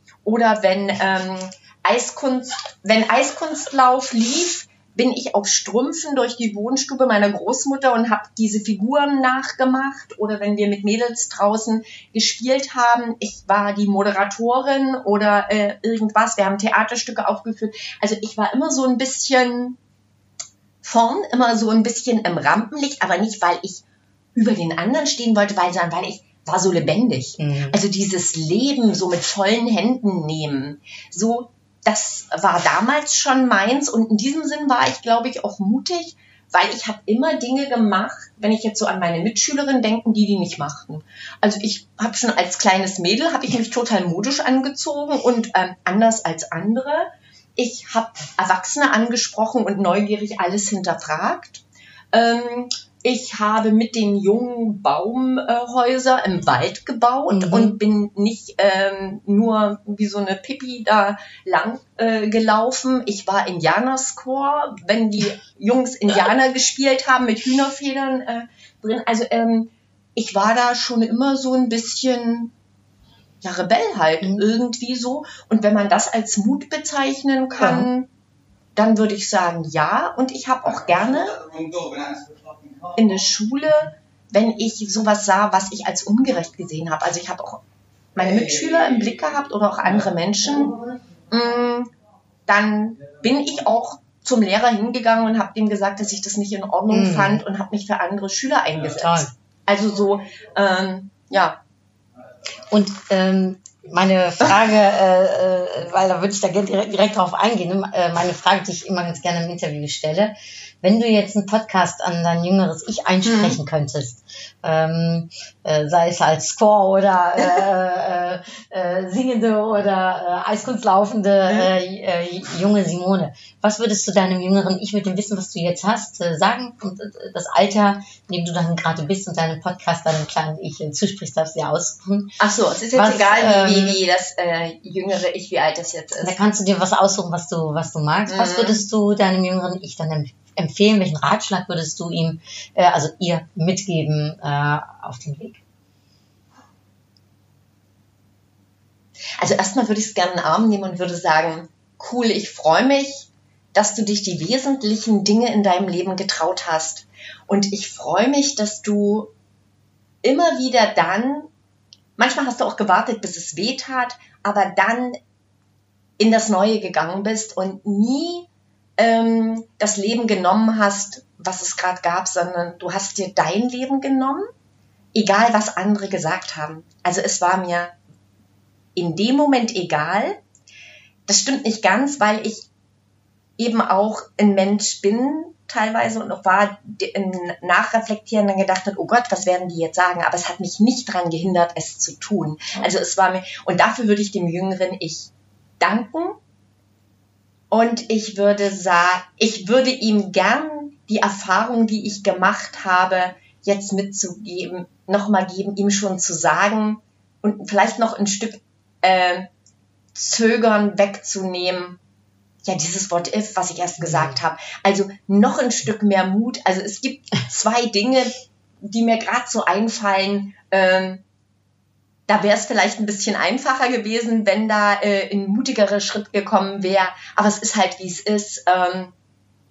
Oder wenn ähm, Eiskunst, wenn Eiskunstlauf lief, bin ich auf Strümpfen durch die Wohnstube meiner Großmutter und habe diese Figuren nachgemacht. Oder wenn wir mit Mädels draußen gespielt haben, ich war die Moderatorin oder äh, irgendwas. Wir haben Theaterstücke aufgeführt. Also ich war immer so ein bisschen vorn, immer so ein bisschen im Rampenlicht, aber nicht, weil ich über den anderen stehen wollte, weil, sondern weil ich war so lebendig. Mhm. Also dieses Leben so mit vollen Händen nehmen, so das war damals schon meins und in diesem Sinn war ich, glaube ich, auch mutig, weil ich habe immer Dinge gemacht, wenn ich jetzt so an meine Mitschülerin denke, die die nicht machten. Also ich habe schon als kleines Mädel, habe ich mich total modisch angezogen und ähm, anders als andere. Ich habe Erwachsene angesprochen und neugierig alles hinterfragt. Ähm, ich habe mit den jungen Baumhäuser im Wald gebaut Mhm. und bin nicht ähm, nur wie so eine Pippi da lang äh, gelaufen. Ich war Indianerchor, wenn die Jungs Indianer gespielt haben mit Hühnerfedern äh, drin. Also ähm, ich war da schon immer so ein bisschen ja, Rebell halt Mhm. irgendwie so. Und wenn man das als Mut bezeichnen kann, dann würde ich sagen ja. Und ich habe auch gerne in der Schule, wenn ich sowas sah, was ich als ungerecht gesehen habe. Also ich habe auch meine Mitschüler im Blick gehabt oder auch andere Menschen. Mm, Dann bin ich auch zum Lehrer hingegangen und habe ihm gesagt, dass ich das nicht in Ordnung Mhm. fand und habe mich für andere Schüler eingesetzt. Toll. Also so, ähm, ja, Und ähm, meine Frage, äh, äh, weil da würde ich da gerne direkt, direkt drauf eingehen, ne? äh, meine Frage, die ich immer ganz gerne im Interview stelle, wenn du jetzt einen Podcast an dein jüngeres Ich einsprechen könntest, ähm, äh, sei es als Score oder äh, äh, äh, singende oder äh, Eiskunstlaufende äh, äh, junge Simone, was würdest du deinem jüngeren Ich mit dem Wissen, was du jetzt hast, äh, sagen und äh, das Alter, in dem du dann gerade bist und deinem Podcast deinem kleinen Ich äh, zusprichst, darfst du ja aussuchen. Ach so, es ist jetzt Was, egal, wie, ähm, wie, wie das äh, jüngere Ich, wie alt das jetzt Da ist. kannst du dir was aussuchen, was du, was du magst. Was Mhm. würdest du deinem jüngeren Ich dann em- empfehlen? Welchen Ratschlag würdest du ihm, äh, also ihr mitgeben äh, auf den Weg? Also erstmal würde ich es gerne in den Arm nehmen und würde sagen, cool, ich freue mich, dass du dich die wesentlichen Dinge in deinem Leben getraut hast. Und ich freue mich, dass du immer wieder dann, manchmal hast du auch gewartet, bis es weh tat, aber dann in das Neue gegangen bist und nie ähm, das Leben genommen hast, was es gerade gab, sondern du hast dir dein Leben genommen, egal was andere gesagt haben. Also es war mir in dem Moment egal. Das stimmt nicht ganz, weil ich eben auch ein Mensch bin teilweise und auch war im Nachreflektieren dann gedacht hat, oh Gott, was werden die jetzt sagen? Aber es hat mich nicht daran gehindert, es zu tun. Also es war mir, und dafür würde ich dem jüngeren Ich danken. Und ich würde sagen, ich würde ihm gern die Erfahrung, die ich gemacht habe, jetzt mitzugeben, nochmal geben, ihm schon zu sagen und vielleicht noch ein Stück äh, Zögern wegzunehmen. Ja, dieses Wort if, was ich erst gesagt habe. Also noch ein Stück mehr Mut. Also es gibt zwei Dinge, die mir gerade so einfallen. Ähm, da wäre es vielleicht ein bisschen einfacher gewesen, wenn da äh, ein mutigerer Schritt gekommen wäre. Aber es ist halt, wie es ist. Ähm,